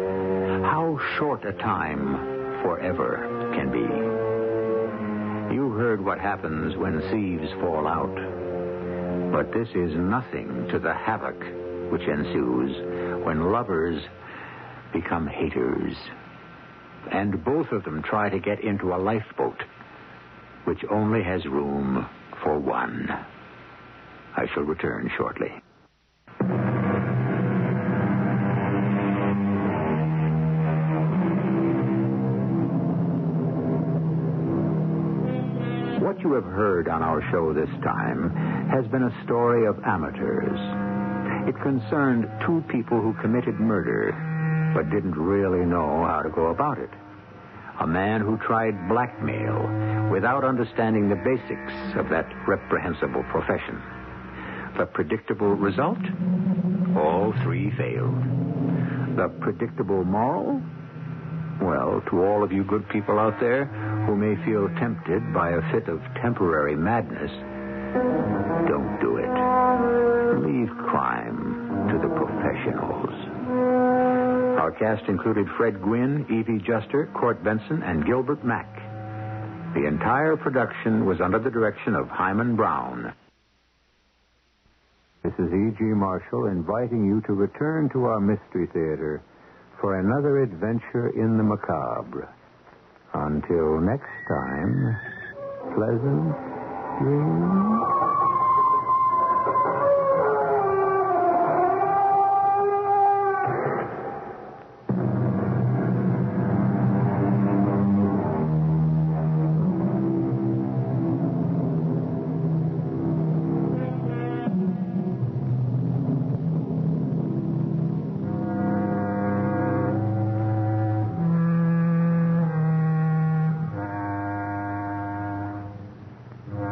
How short a time forever can be. You heard what happens when sieves fall out. But this is nothing to the havoc which ensues when lovers become haters. And both of them try to get into a lifeboat which only has room for one. I shall return shortly. What you have heard on our show this time has been a story of amateurs. It concerned two people who committed murder but didn't really know how to go about it. A man who tried blackmail without understanding the basics of that reprehensible profession. The predictable result? All three failed. The predictable moral? Well, to all of you good people out there who may feel tempted by a fit of temporary madness, don't do it. Leave crime to the professionals. Our cast included Fred Gwynn, Evie Juster, Court Benson, and Gilbert Mack. The entire production was under the direction of Hyman Brown. This is E.G. Marshall inviting you to return to our Mystery Theater for another adventure in the macabre. Until next time, pleasant dreams.